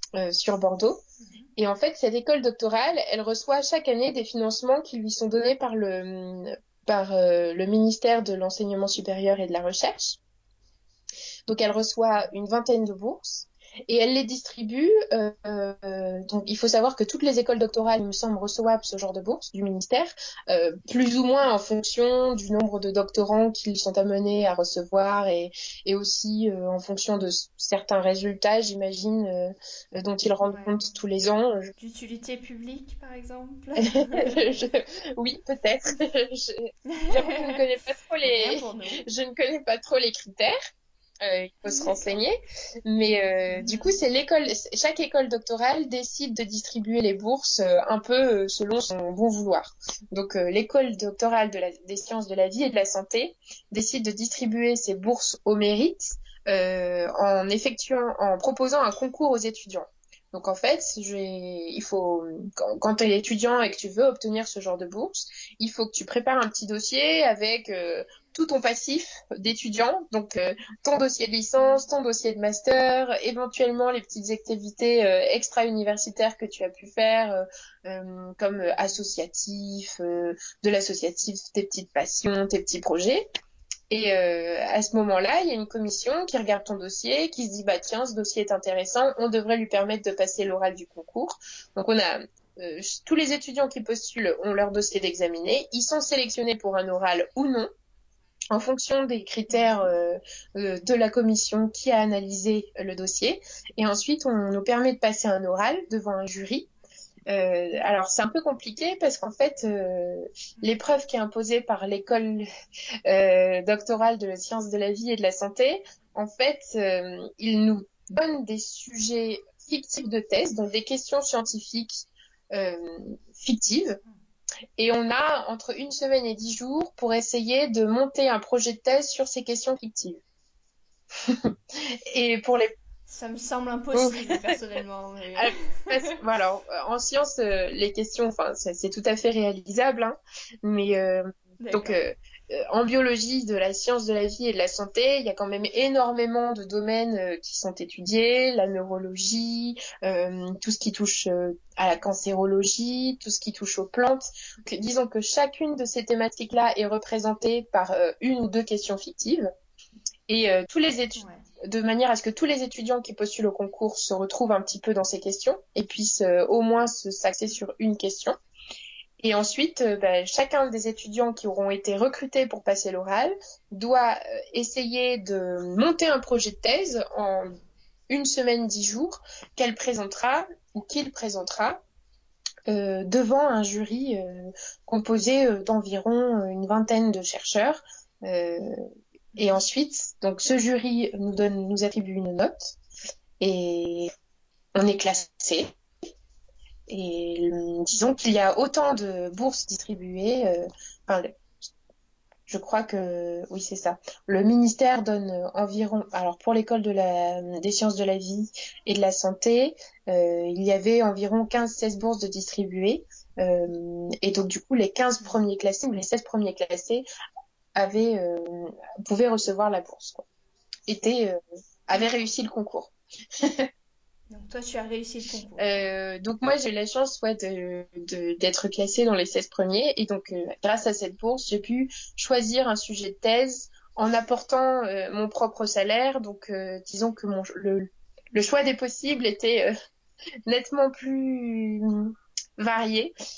sur Bordeaux. Et en fait, cette école doctorale, elle reçoit chaque année des financements qui lui sont donnés par le par euh, le ministère de l'enseignement supérieur et de la recherche. Donc elle reçoit une vingtaine de bourses et elle les distribue. Euh, euh, donc il faut savoir que toutes les écoles doctorales, il me semble, reçoivent ce genre de bourse du ministère, euh, plus ou moins en fonction du nombre de doctorants qu'ils sont amenés à recevoir et, et aussi euh, en fonction de certains résultats, j'imagine, euh, dont ils rendent compte tous les ans. D'utilité publique, par exemple. je... Oui, peut-être. je... Je ne connais pas trop les. Je ne connais pas trop les critères. Euh, il faut se renseigner. Mais euh, du coup, c'est l'école, chaque école doctorale décide de distribuer les bourses euh, un peu selon son bon vouloir. Donc, l'école doctorale de la, des sciences de la vie et de la santé décide de distribuer ses bourses au mérite en effectuant, en proposant un concours aux étudiants. Donc en fait, il faut quand, quand tu es étudiant et que tu veux obtenir ce genre de bourse, il faut que tu prépares un petit dossier avec tout ton passif d'étudiant, donc euh, ton dossier de licence, ton dossier de master, éventuellement les petites activités euh, extra-universitaires que tu as pu faire, euh, comme associatif, de l'associatif, tes petites passions, tes petits projets. Et à ce moment-là, il y a une commission qui regarde ton dossier, qui se dit bah tiens, ce dossier est intéressant, on devrait lui permettre de passer l'oral du concours. Donc on a tous les étudiants qui postulent ont leur dossier d'examiner, ils sont sélectionnés pour un oral ou non en fonction des critères euh, euh, de la commission qui a analysé le dossier. Et ensuite, on nous permet de passer un oral devant un jury. Euh, alors c'est un peu compliqué parce qu'en fait l'épreuve qui est imposée par l'école doctorale de sciences de la vie et de la santé, en fait, il nous donne des sujets fictifs de thèse, donc des questions scientifiques fictives et on a entre une semaine et dix jours pour essayer de monter un projet de thèse sur ces questions fictives. et pour les ça me semble impossible personnellement. Euh, voilà, en science, euh, les questions, enfin, c'est tout à fait réalisable, hein, mais euh, donc euh, en biologie de la science de la vie et de la santé, il y a quand même énormément de domaines euh, qui sont étudiés, la neurologie, euh, tout ce qui touche à la cancérologie, tout ce qui touche aux plantes. disons que chacune de ces thématiques-là est représentée par une ou deux questions fictives. Et tous les études, de manière à ce que tous les étudiants qui postulent au concours se retrouvent un petit peu dans ces questions et puissent au moins s'axer sur une question. Et ensuite, euh, bah, chacun des étudiants qui auront été recrutés pour passer l'oral doit euh, essayer de monter un projet de thèse en une semaine, dix jours, qu'elle présentera ou qu'il présentera euh, devant un jury composé d'environ une vingtaine de chercheurs. et ensuite, donc ce jury nous donne, nous attribue une note et on est classé. Et disons qu'il y a autant de bourses distribuées. Euh, enfin, je crois que oui, c'est ça. Le ministère donne environ. Alors pour l'école de la, des sciences de la vie et de la santé, euh, il y avait environ 15-16 bourses de distribuées. et donc du coup, les 15 premiers classés ou les 16 premiers classés avaient pouvaient recevoir la bourse. Quoi. Étaient avaient réussi le concours. Donc toi, tu as réussi le concours. Euh, donc moi, j'ai eu la chance ouais, de, d'être classée dans les 16 premiers. Et donc, euh, grâce à cette bourse, j'ai pu choisir un sujet de thèse en apportant euh, mon propre salaire. Donc, euh, disons que mon, le, le choix des possibles était nettement plus varié.